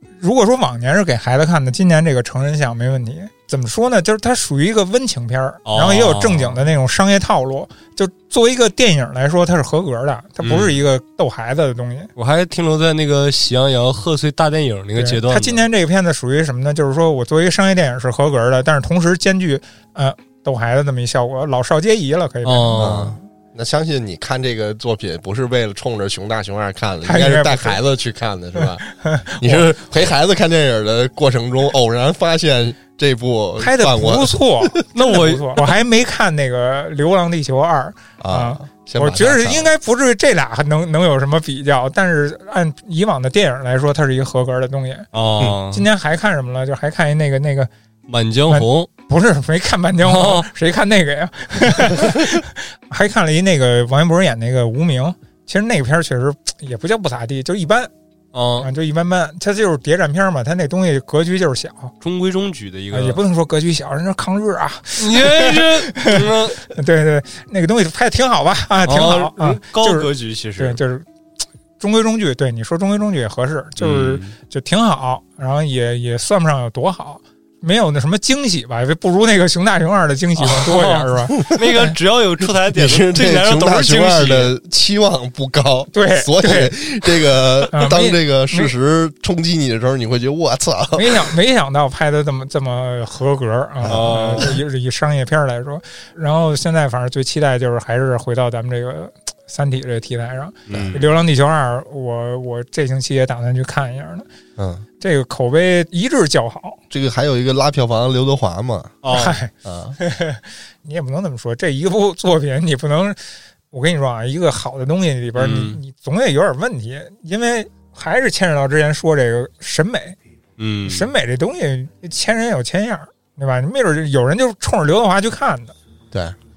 如果说往年是给孩子看的，今年这个成人向没问题。怎么说呢？就是它属于一个温情片儿，哦然后也有正经的那种商业套路。就作为一个电影来说，它是合格的，它不是一个逗孩子的东西。我还停留在那个喜羊羊贺岁大电影那个对阶段它呢。今年这个片子属于什么呢？就是说我作为一个商业电影是合格的，但是同时兼具呃逗孩子这么一效果，老少皆宜了，可以变成。哦那相信你看这个作品不是为了冲着熊大熊二看的，应他应该该是不带是孩子去看的，是 吧？你是陪孩子看电影的过程中偶然发现这部拍的伴我不 错，那我不错。我还没看那个《流浪地球二》，啊，先把我它觉得看应 该不至于这俩能能有什么比较，但是按以往的电影来说，它是一个合格的东西。啊，嗯今天还看什么了？就还看一那个那个，满江红不是没看《半 江红》哦谁看那个呀？ 还看了一那个王一博演那个《无名》，其实那个片儿确实也不叫不咋地，就一般啊，啊，就一般般。它就是谍战片儿嘛，它那东西格局就是小，啊中规中矩的一个。也不能说格局小，人家抗日啊， 你这这对对，那个东西拍的挺好吧？啊，挺好啊，哦嗯高就是格局其对，实就是中规中矩。对 你说中规中矩也合适，就是嗯就挺好，然后也也算不上有多好。没有那什么惊喜吧，不如那个《熊大熊二》的惊喜更多一点，是吧？那个只要有出台也点是子，这对男人熊都大是惊熊二喜。的期望不高， 对 所以对这个 啊没当这个事实冲击你的时候，你会觉得我操，没想没想到拍的这么这么合格啊哦！以以商业片儿来说，然后现在反正最期待就是还是回到咱们这个呃《三体》这个题材上，《嗯，流浪地球二》我我这星期也打算去看一下呢。嗯，这个口碑一致较好，这个还有一个拉票房刘德华嘛，哦，嗨，啊， 你也不能这么说。这一部 作品，你不能，我跟你说啊，一个好的东西里边你，你、嗯总得有点问题，因为还是牵扯到之前说这个审美，嗯，审美这东西，千人有千样儿，对吧？没准有人就冲着刘德华去看的，对，